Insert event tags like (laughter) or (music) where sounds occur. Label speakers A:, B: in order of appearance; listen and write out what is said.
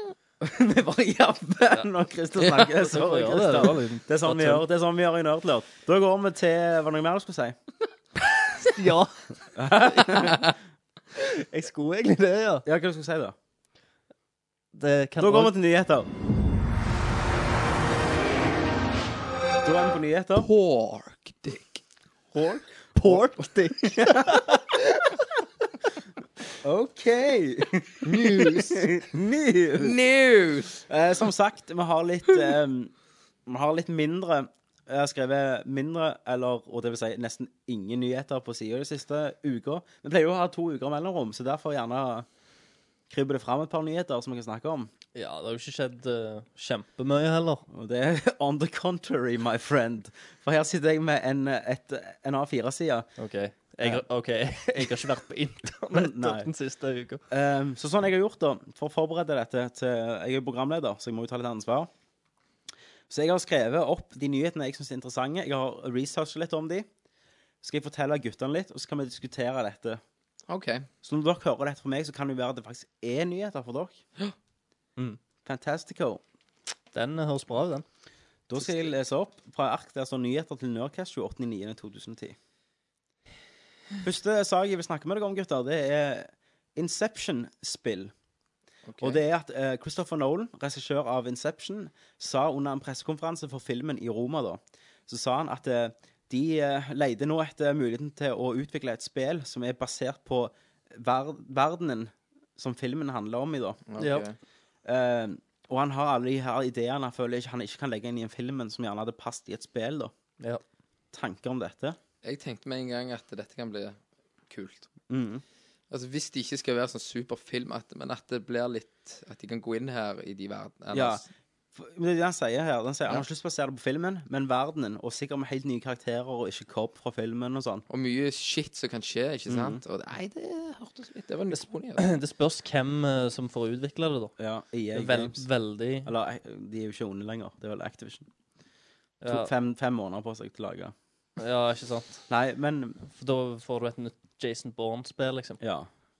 A: vi var i jobben (laughs) når Christer snakker.
B: Ja,
A: Sorry,
B: det var
A: Christer.
B: det var litt-
A: Det er sånn vi
B: bare tull.
A: gjør, det er sånn vi gjør i Nerdlurt. Da går vi til Var det noe mer du skulle si?
B: (laughs) Ja.
A: jeg skulle egentlig det, ja. Ja, Hva du skulle du si, da? Da går vi til nyheter. Da er vi på nyheter. Pork dick. Pork? Pork dick. OK. News. News. Eh, som sagt, vi har litt eh, Vi har litt mindre Jeg har skrevet mindre, eller og det vil si nesten ingen nyheter på sida de siste uka. Vi pleier jo å ha to uker mellomrom, så derfor gjerne krybber det fram et par nyheter som vi kan snakke om.
B: Ja, det har jo ikke skjedd eh, kjempemye heller.
A: Og det er (laughs) on the contrary, my friend. For her sitter jeg med en, et, en A4-side.
B: OK. Jeg, har- OK, (laughs) jeg har ikke vært på
A: Nei.
B: internett den siste uka.
A: Ehm, så sånn jeg har gjort da, for å forberede dette til Jeg er programleder, så jeg må jo ta litt ansvar. Så jeg har skrevet opp de nyhetene jeg syns er interessante. Jeg har researchet litt om de. Så skal jeg fortelle guttene litt, og så kan vi diskutere dette.
C: OK.
A: Så når dere hører dette fra meg, så kan det jo være at det faktisk er nyheter for dere. Fantastico.
B: Den eh, høres bra ut, den.
A: Da skal jeg lese opp fra ark der står nyheter til Nerdcast 28.9.2010. Første sak jeg vil snakke med dere om, gutter, det er Inception-spill. Og det er at eh, Christopher Nolan, regissør av Inception, sa under en pressekonferanse for filmen i Roma, da, så sa han at eh, de uh, leide nå etter muligheten til å utvikle et spill som er basert på ver verdenen som filmen handler om i, da.
B: Ok. Ja.
A: Eh, og han har alle de her ideene han føler ikke, han ikke kan legge inn i en filmen som gjerne hadde passet i et spill, da. Tanker om dette?
C: Jeg tenkte med en gang at dette kan bli kult.
A: Mhm.
C: Altså Hvis det ikke skal være sånn superfilm, at, men at det blir litt At de kan gå inn her i de verden
A: Ja.
C: ellers.
A: For- men Det er det han sier her. Han sier Han
C: Ja.
A: har ikke lyst til å basere det på filmen, men verdenen. Og sikkert med helt nye karakterer og ikke cop fra filmen og sånn.
C: Og mye shit som kan skje, ikke
A: Mhm.
C: sant? Og nei, det hørtes litt Det var en disponering.
B: (clears throat) Det spørs hvem eh, som får utvikle det, da.
A: Ja, EA
B: Vel,
A: Games.
B: veldig
A: Eller eh, de er jo ikke onde lenger. Det er vel Activision. To,
B: Ja.
A: fem, fem måneder på seg til å lage.
B: Ja, ikke sant?
A: Nei, men
B: For da får du et nytt Jason Bourne-spill, liksom.
A: Ja.